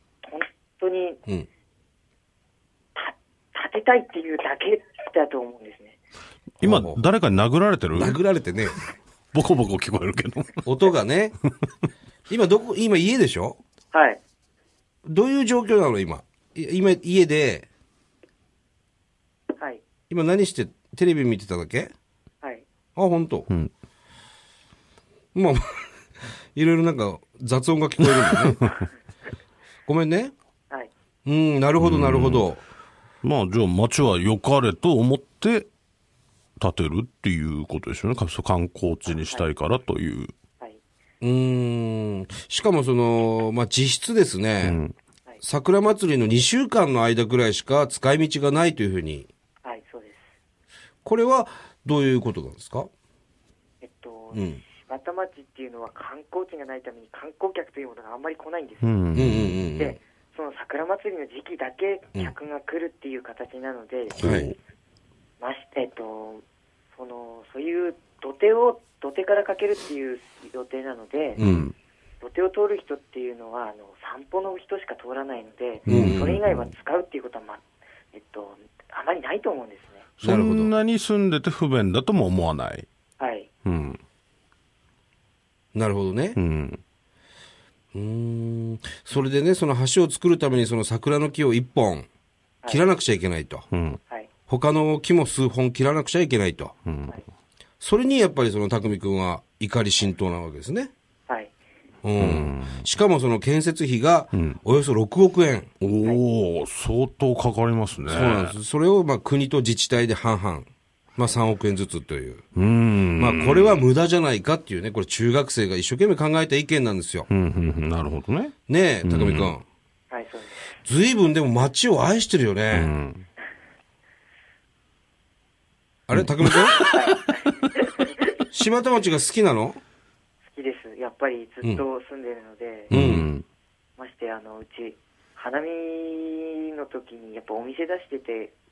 本当にうん。た建てたいっていうだけだと思うんですね。今ほうほ、う誰かに殴られてる殴られてね、ボコボコ聞こえ るけど。音がね。今どこ、今家でしょはい。どういう状況なの今。い今家で、はい。今何してテレビ見てただけはい。あ、本当。んまあ、 いろいろなんか雑音が聞こえるんだね。 ごめんね。はい。うん、なるほど、なるほど。まあ、じゃあ街は良かれと思って建てるっていうことですよね。かそう観光地にしたいからという。はい。うーん。しかもその、まあ、実質ですね、はい桜祭りの2週間の間ぐらいしか使い道がないというふうに、はい。そうです。これはどういうことなんですかえっと、うん柴田町っていうのは観光地がないために観光客というものがあんまり来ないんですうよ。うんんうんで、その桜祭りの時期だけ客が来るっていう形なので、うんうん。はい。まして、えっと、その、そういう土手を、土手からかけるっていう予定なので、うん。土手を通る人っていうのは、あの散歩の人しか通らないので、うんそれ以外は使うっていうことは、まえっと、あまりないと思うんですね。そなるほどんなに住んでて不便だとも思わない。はい。うん。なるほどねう。ん。うーん。それでね、その橋を作るためにその桜の木を1本切らなくちゃいけないと。うん。はい。他の木も数本切らなくちゃいけないと。はい。それにやっぱりその匠くんは怒り浸透なわけですね。はい。うん。しかもその建設費がおよそ6億円。おお、相当かかりますね。そうなんです。それをまあ国と自治体で半々。まあ3億円ずつという。うん。まあこれは無駄じゃないかっていうね、これ中学生が一生懸命考えた意見なんですよ。うん、うん、うんなるほどね。ねえ、高見くん。はい、そうです。ずいぶんでも街を愛してるよね。うん。あれ高見くん 島田町が好きなの好きです。やっぱりずっと住んでるので、うんうん。まして、あの、うち、花見の時にやっぱお店出してて、